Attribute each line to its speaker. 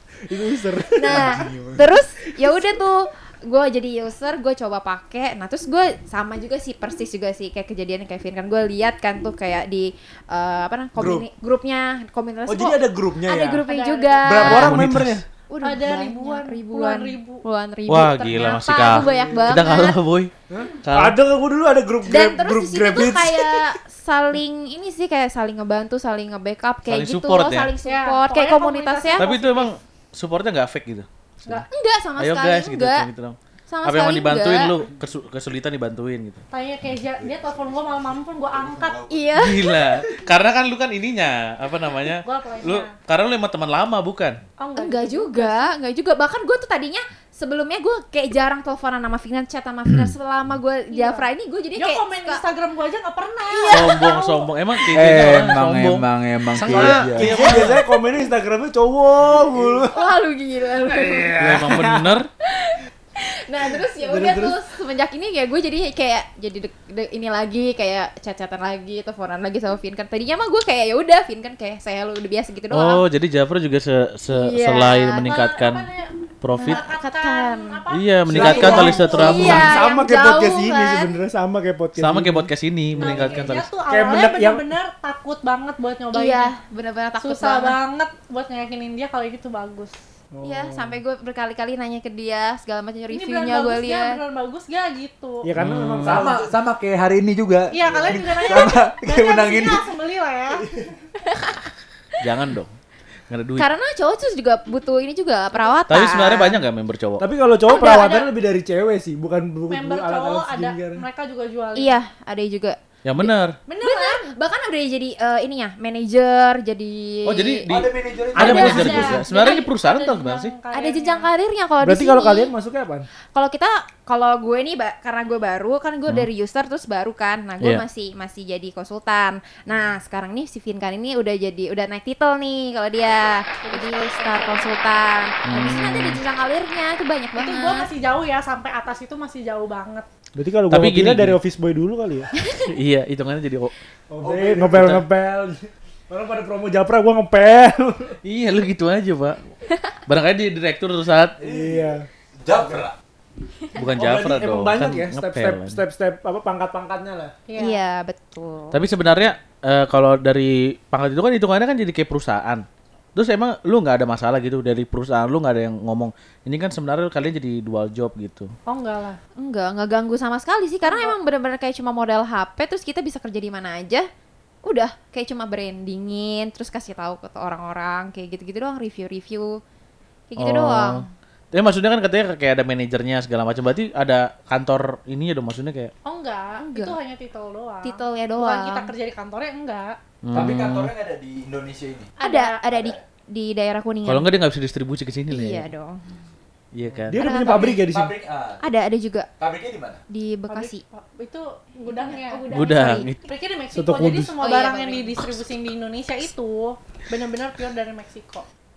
Speaker 1: Itu user.
Speaker 2: nah terus ya udah tuh gue jadi user gue coba pakai nah terus gue sama juga sih persis juga sih kayak kejadian Kevin kan gue lihat kan tuh kayak di eh, apa namanya komuni- grupnya komunitas
Speaker 1: Oh
Speaker 2: kok
Speaker 1: jadi ada grupnya
Speaker 2: ada
Speaker 1: ya?
Speaker 2: grupnya
Speaker 3: Ada-
Speaker 2: juga
Speaker 1: Berapa orang
Speaker 4: Komunitas.
Speaker 1: membernya?
Speaker 2: Udah
Speaker 3: Ada ribuan,
Speaker 2: ribuan,
Speaker 3: puluhan ribu.
Speaker 2: puluhan ribu.
Speaker 4: Wah
Speaker 2: Ternyata
Speaker 4: gila masih
Speaker 2: itu
Speaker 4: kalah.
Speaker 2: banyak banget.
Speaker 4: Kita kalah boy. Kalah.
Speaker 1: Ada nggak gue dulu ada grup
Speaker 2: Dan
Speaker 1: grab,
Speaker 2: terus
Speaker 1: grup grab
Speaker 2: tuh
Speaker 1: hits.
Speaker 2: kayak saling ini sih kayak saling ngebantu, saling nge-backup kayak
Speaker 4: Saling
Speaker 2: gitu
Speaker 4: support
Speaker 2: loh,
Speaker 4: ya?
Speaker 2: saling
Speaker 3: Ya,
Speaker 2: support kayak
Speaker 3: pokoknya
Speaker 2: komunitasnya.
Speaker 4: Tapi itu emang supportnya nggak fake gitu.
Speaker 2: Enggak sama
Speaker 4: Ayo
Speaker 2: sekali
Speaker 4: guys gitu,
Speaker 2: enggak.
Speaker 4: gitu dong.
Speaker 2: Sama
Speaker 4: Apa yang mau dibantuin
Speaker 2: enggak.
Speaker 4: lu kesu- kesulitan dibantuin gitu.
Speaker 3: Tanya kayak dia, telepon gue malam-malam pun gue angkat.
Speaker 2: Iya.
Speaker 4: Gila. Karena kan lu kan ininya apa namanya?
Speaker 3: Gua.
Speaker 4: Lu karena lu emang teman lama bukan?
Speaker 3: Oh
Speaker 2: Enggak juga, enggak juga. Bahkan gue tuh tadinya sebelumnya gue kayak jarang teleponan sama Finan, chat sama Finan selama gue Jafra ini gue jadi
Speaker 3: Dia
Speaker 2: kayak
Speaker 3: komen
Speaker 2: suka-
Speaker 3: Instagram gue aja gak pernah.
Speaker 4: Sombong, sombong. Emang kayak gitu orang
Speaker 5: emang
Speaker 4: sombong.
Speaker 5: emang emang
Speaker 4: Soalnya
Speaker 5: kayak
Speaker 4: iya,
Speaker 1: Iya, biasanya komennya Instagramnya cowok mulu.
Speaker 2: Wah lu gila lu.
Speaker 4: Ya, emang bener.
Speaker 2: Nah terus ya udah
Speaker 1: terus.
Speaker 2: tuh semenjak ini ya gue jadi kayak jadi dek- dek- ini lagi kayak chat-chatan lagi, teleponan lagi sama Vinkan. Tadinya mah gue kayak ya udah Vinkan kayak saya lu udah biasa gitu doang.
Speaker 4: Oh, jadi Jafra juga se- se-
Speaker 2: Iya.
Speaker 4: selain meningkatkan? Profit.
Speaker 3: Meningkatkan?
Speaker 4: Iya, meningkatkan tali silaturahmi.
Speaker 2: Iya,
Speaker 1: sama kayak podcast ini
Speaker 2: kan.
Speaker 1: sebenarnya sama kayak podcast.
Speaker 4: Sama
Speaker 1: ini.
Speaker 4: kayak podcast ini meningkatkan
Speaker 3: Nah,
Speaker 4: tali.
Speaker 3: dia tuh
Speaker 1: Kayak bener- yang-
Speaker 3: bener-bener takut banget buat nyobain.
Speaker 2: Iya, benar-benar takut
Speaker 3: Susah
Speaker 2: banget.
Speaker 3: banget buat ngeyakinin dia kalau itu bagus.
Speaker 2: Iya, sampai gue berkali-kali nanya ke dia segala macam
Speaker 3: Ini
Speaker 2: reviewnya gue lihat.
Speaker 3: Beneran bagus gak gitu.
Speaker 1: Ya karena memang
Speaker 5: sama sama kayak hari ini juga.
Speaker 3: Iya, kalian juga nanya.
Speaker 5: Sama, kayak menang
Speaker 3: ini
Speaker 5: ini.
Speaker 3: langsung beli lah ya.
Speaker 4: Jangan dong. Ada duit.
Speaker 2: Karena cowok tuh juga butuh ini juga perawatan.
Speaker 4: Tapi sebenarnya banyak gak member cowok?
Speaker 1: Tapi kalau cowok
Speaker 3: Ada,
Speaker 1: perawatannya
Speaker 3: ada.
Speaker 1: lebih dari cewek sih, bukan
Speaker 3: Member cowok ada, mereka juga jual.
Speaker 2: Iya, ada juga.
Speaker 4: Yang bener.
Speaker 3: Bener,
Speaker 2: Bener,
Speaker 3: kan?
Speaker 2: bahkan udah jadi eh, ininya manajer, jadi
Speaker 4: Oh, jadi di
Speaker 5: Ada
Speaker 4: ada
Speaker 2: Ada,
Speaker 4: manajer
Speaker 2: ada.
Speaker 4: juga. Sebenarnya ini
Speaker 3: Ada
Speaker 4: perusahaan
Speaker 3: jenjang
Speaker 4: gimana sih?
Speaker 2: ada jenjang karirnya kalau di
Speaker 1: Berarti kalau kalian masuknya apa?
Speaker 2: kalau kita kalau gue nih ba- karena gue baru kan gue dari user terus baru kan nah gue
Speaker 4: Iya.
Speaker 2: masih masih jadi konsultan nah sekarang nih si Vinkan ini udah jadi udah naik titel nih kalau dia jadi star konsultan nah di sini nanti ada jenjang karirnya itu banyak
Speaker 3: Itu
Speaker 2: banget
Speaker 3: gue masih jauh ya, sampai atas itu masih jauh banget.
Speaker 1: Berarti kalau
Speaker 4: Tapi
Speaker 1: gua
Speaker 4: gini,
Speaker 1: pilih dari
Speaker 4: gini.
Speaker 1: office boy dulu kali ya.
Speaker 4: iya, hitungannya jadi oh.
Speaker 1: Oke, ngepel ngepel. Orang pada promo Japra gua ngepel.
Speaker 4: Iya, lu gitu aja, Pak. Barangkali di direktur tuh saat
Speaker 1: iya.
Speaker 5: Jafra.
Speaker 4: bukan
Speaker 1: Oh,
Speaker 4: Jafra dong.
Speaker 1: Emang banyak
Speaker 4: kan
Speaker 1: ya step-step step-step apa pangkat-pangkatnya lah.
Speaker 2: iya betul
Speaker 4: Tapi sebenarnya eh, kalau dari pangkat itu kan hitungannya kan jadi kayak perusahaan. Terus emang lu nggak ada masalah gitu dari perusahaan lu nggak ada yang ngomong ini kan sebenarnya kalian jadi dual job gitu.
Speaker 3: Oh enggak lah.
Speaker 2: enggak enggak ganggu sama sekali sih karena emang benar-benar kayak cuma model HP terus kita bisa kerja di mana aja udah kayak cuma brandingin terus kasih tahu ke orang-orang kayak gitu-gitu doang review-review kayak gitu
Speaker 4: Oh.
Speaker 2: doang
Speaker 4: Tapi maksudnya kan katanya kayak ada manajernya segala macam. Berarti ada kantor ini ya dong maksudnya kayak
Speaker 3: Oh enggak,
Speaker 2: Enggak.
Speaker 3: itu hanya titel doang.
Speaker 2: titelnya
Speaker 3: Bukan
Speaker 2: doang
Speaker 3: kita kerja di kantornya enggak.
Speaker 5: Tapi
Speaker 4: hmm.
Speaker 5: kantornya nggak ada di Indonesia ini.
Speaker 2: ada ada di di daerah kuningan
Speaker 4: Kalau enggak dia nggak bisa distribusi ke sini lah.
Speaker 2: iya
Speaker 4: ya.
Speaker 2: dong
Speaker 4: Iya kan.
Speaker 1: Dia udah
Speaker 2: Ada
Speaker 1: punya pabrik ya di sini.
Speaker 5: Pabrik ah.
Speaker 2: ada ada juga
Speaker 5: Pabriknya di mana?
Speaker 2: di Bekasi
Speaker 3: Pabrik- oh, itu gudangnya.
Speaker 4: Gudang.
Speaker 2: sorry.
Speaker 3: Pabriknya di Meksiko. Jadi semua
Speaker 2: Oh iya,
Speaker 3: barang yang didistribusin di Indonesia itu benar-benar pure dari Meksiko.